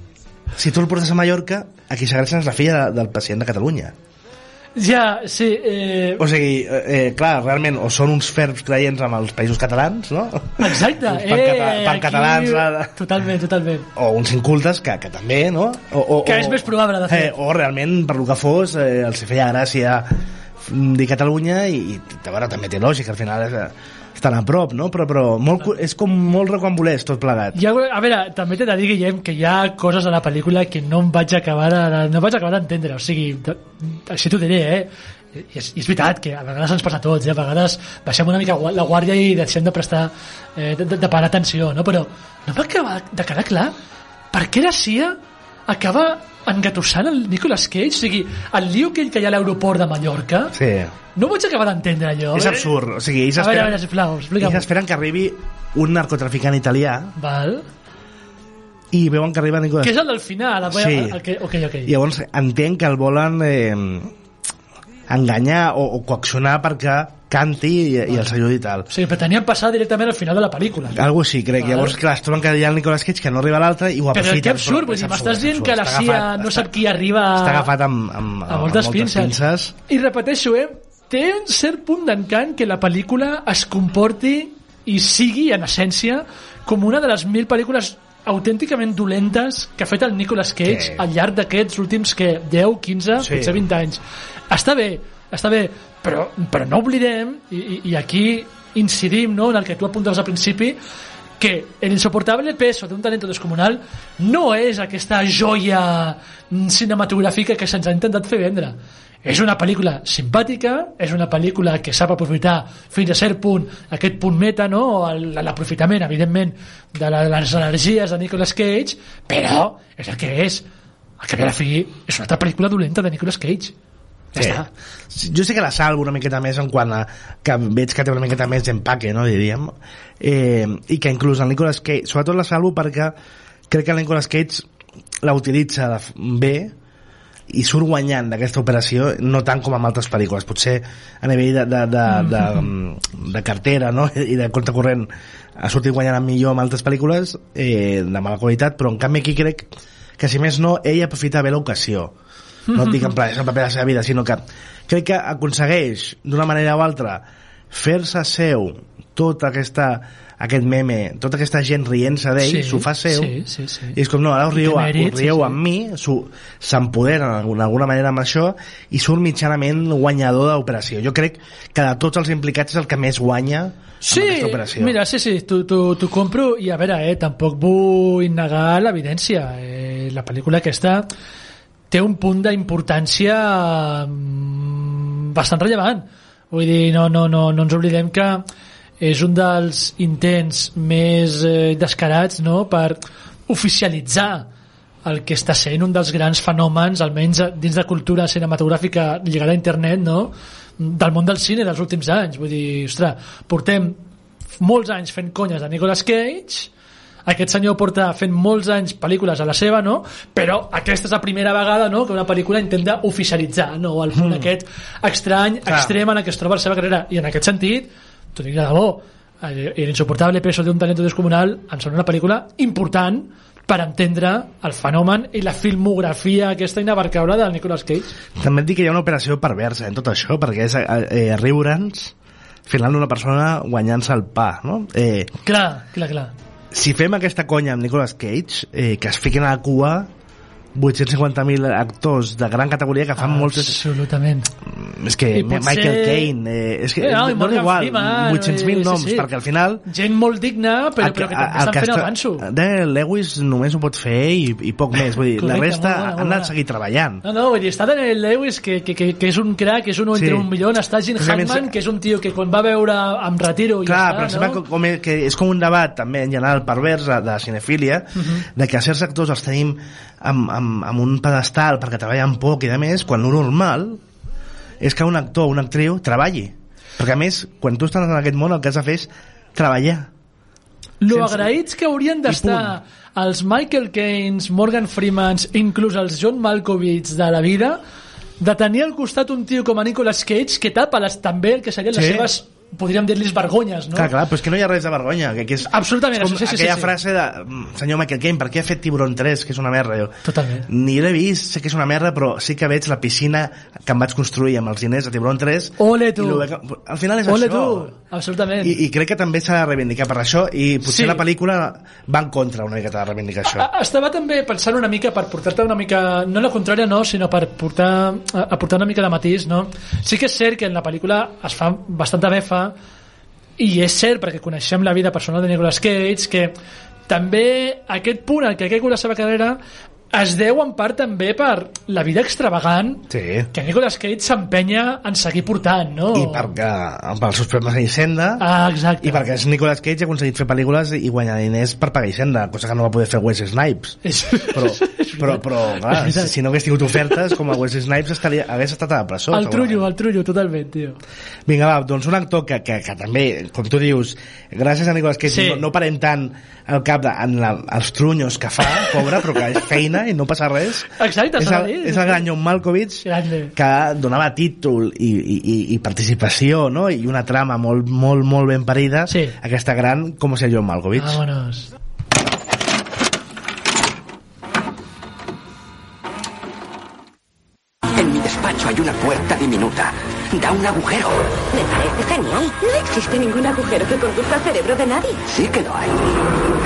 si tu el portes a Mallorca a qui s'agressen és la filla de- del president de Catalunya Ja, sí. Eh, O sigui, eh, eh, clar, realment, o són uns ferms creients amb els països catalans, no? exacte. uns pancata eh, aquí- ara. Totalment, totalment. o uns incultes, que, que també, no? O, o, Que o, és més probable, de fet. Eh, o realment, per lo que fos, eh, els feia gràcia mm, dir Catalunya i, i a veure, també té lògica, al final és, eh, estan a prop, no? Però, però molt, és com molt recambolès tot plegat. Ha, a veure, també t'he de dir, Guillem, que hi ha coses a la pel·lícula que no em vaig acabar de, no vaig acabar d'entendre. O sigui, així t'ho diré, eh? I és, és veritat que a vegades ens passa a tots, eh? a vegades baixem una mica la guàrdia i deixem de prestar, eh, de, de parar atenció, no? però no m'acaba de quedar clar per què la CIA acaba engatussant el Nicolas Cage, o sigui, el lío aquell que hi ha a l'aeroport de Mallorca, Sí. no ho vaig acabar d'entendre allò. És eh? absurd. O sigui, ells A veure, a esperen, veure, sisplau, ells esperen que arribi un narcotraficant italià Val. i veuen que arriba Nicolas Que és el del final. El, Sí. el, el, que, ok, ok. I llavors entenc que el volen eh, enganyar o, o coaccionar perquè canti i, i els ajudi i tal. O sigui, pretenien passar directament al final de la pel·lícula. Algo així, crec. Vale. Llavors, clar, es troben que hi ha el Nicolas Cage que no arriba a l'altre i ho Però aprofiten. que absurd, vull és dir, m'estàs dient que la CIA agafat- no sap qui arriba Està agafat amb, amb, a moltes pinces. pinces. I repeteixo, eh, té un cert punt d'encant que la pel·lícula es comporti i sigui, en essència, com una de les mil pel·lícules autènticament dolentes que ha fet el Nicolas Cage Sí. al llarg d'aquests últims que 10, 15, Sí. potser 20 anys. Està bé, està bé, però, però no oblidem, i, i, aquí incidim no, en el que tu apuntaves al principi, que el insoportable peso d'un talento descomunal no és aquesta joia cinematogràfica que se'ns ha intentat fer vendre. És una pel·lícula simpàtica, és una pel·lícula que sap aprofitar fins a cert punt aquest punt meta, no? l'aprofitament, evidentment, de, la, de les energies de Nicolas Cage, però és el que és. Al cap i a la fi, és una altra pel·lícula dolenta de Nicolas Cage. Ja està. Jo sé que la salvo una miqueta més en quant a que veig que té una miqueta més d'empaque, no, diríem. Eh, I que inclús el Nicolas Cage, sobretot la salvo perquè crec que el Nicolas Cage la utilitza de bé i surt guanyant d'aquesta operació no tant com amb altres pel·lícules potser a nivell de, de, de, de, de cartera no? i de compte corrent ha sortit guanyant millor amb altres pel·lícules eh, de mala qualitat però en canvi aquí crec que si més no ell aprofita bé l'ocasió no et dic en plan és el paper de la seva vida sinó que crec que aconsegueix d'una manera o altra fer-se seu tota aquesta aquest meme, tota aquesta gent rient-se d'ell, Sí, s'ho fa seu sí, sí, sí. i és com, no, ara us rieu, mèrit, us rieu sí, sí. amb mi s'empodera d'alguna manera amb això i surt mitjanament guanyador d'operació jo crec que de tots els implicats és el que més guanya Sí, amb aquesta operació mira, sí, sí, t'ho compro i a veure, eh, tampoc vull negar l'evidència. Eh, la pel·lícula aquesta té un punt d'importància mm, bastant rellevant. Vull dir, no, no, no, no ens oblidem que és un dels intents més eh, descarats no? per oficialitzar el que està sent un dels grans fenòmens, almenys dins de cultura cinematogràfica lligada a internet, no? del món del cine dels últims anys. Vull dir, ostres, portem molts anys fent conyes de Nicolas Cage, aquest senyor porta fent molts anys pel·lícules a la seva, no? Però aquesta és la primera vegada, no?, que una pel·lícula intenta oficialitzar, no?, el punt aquest estrany, Clar. extrem en el que es troba la seva carrera. I en aquest sentit, t'ho dic de debò, eh, el insoportable peso de un talento descomunal em sembla una pel·lícula important per entendre el fenomen i la filmografia aquesta inabarcable de Nicolas Cage. també et dic que hi ha una operació perversa en tot això perquè és eh, eh, riure'ns final una persona guanyant-se el pa no? eh, Clar, clar, clar. Si fem aquesta conya amb Nicolas Cage eh, que es fiquin a la cua 850.000 actors de gran categoria que fan moltes Absolutament. és que I potser- Michael Caine eh, és que Eh, no, no, Morgan igual Freeman, 800.000 eh, sí, noms sí. perquè al final Gent molt digna, però, però que també estan fent avanço. Daniel Lewis només ho pot fer i, i poc més vull dir, la Correcte, resta molt bona, molt han de bona. seguir treballant No, no, vull dir, està Daniel Lewis, que, que, que, que és un crack, que és un entre Sí. un milió, està Gene Hackman, que és un tio que quan va veure em retiro Clar, ja però està, sembla no? com, com que és com un debat també en general pervers de, de cinefília Mhm. de que certs actors els tenim amb, amb, amb un pedestal perquè treballen poc i de més, quan el normal és que un actor o una actriu treballi. Perquè a més, quan tu estàs en aquest món el que has de fer és treballar. Lo sense- agraïts que haurien d'estar els Michael Caines, Morgan Freemans, inclús els John Malkovich de la vida, de tenir al costat un tio com a Nicolas Cage que tapa les, també el que serien les Sí. seves podríem dir-los vergonyes, no? Clar, clar, però és que no hi ha res de vergonya. Que, que és, Absolutament, és com sí, sí, sí, aquella sí. frase de "Mm, senyor Michael Caine, per què ha fet Tiburon 3, que és una merda? Jo, Totalment. Ni l'he vist, sé que és una merda, però sí que veig la piscina que em vaig construir amb els diners de Tiburon 3. Ole, tu. veig- Al final és Ole això. tu, absolutament. I, I crec que també s'ha de reivindicar per això i potser Sí. la pel·lícula va en contra una miqueta de reivindicar això. A- Estava també pensant una mica per portar-te una mica, no la contrària no, sinó per portar, a- aportar una mica de matís, no? Sí que és cert que en la pel·lícula es fa bastanta befa i és cert perquè coneixem la vida personal de Nicolas Cage que també aquest punt al que ha caigut la seva carrera es deu en part també per la vida extravagant Sí. que Nicolas Cage s'empenya en seguir portant, no? I perquè, pels seus problemes a Hisenda, Ah, exacte. i perquè és Nicolas Cage ha aconseguit fer pel·lícules i guanyar diners per pagar Hisenda, cosa que no va poder fer Wesley Snipes. És... Però, però, però clar, si, si no hagués tingut ofertes, com a Wesley Snipes estaria, hagués estat a la presó. El trullo, el trullo, totalment, tio. Vinga, va, doncs un actor que, que, que també, com tu dius, gràcies a Nicolas Cage Sí. no, no parem tant el cap de, en la, els trunyos que fa, pobre, però que és feina i no passa res. Exacte, és el, és el gran John Malkovich Grande. que donava títol i, i, i, i participació no? i una trama molt, molt, molt ben parida Sí. aquesta gran com ser John Malkovich Vámonos. En mi despacho hay una puerta diminuta. Da un agujero. Me parece genial. No existe ningún agujero que conduzca al cerebro de nadie. Sí que lo hay.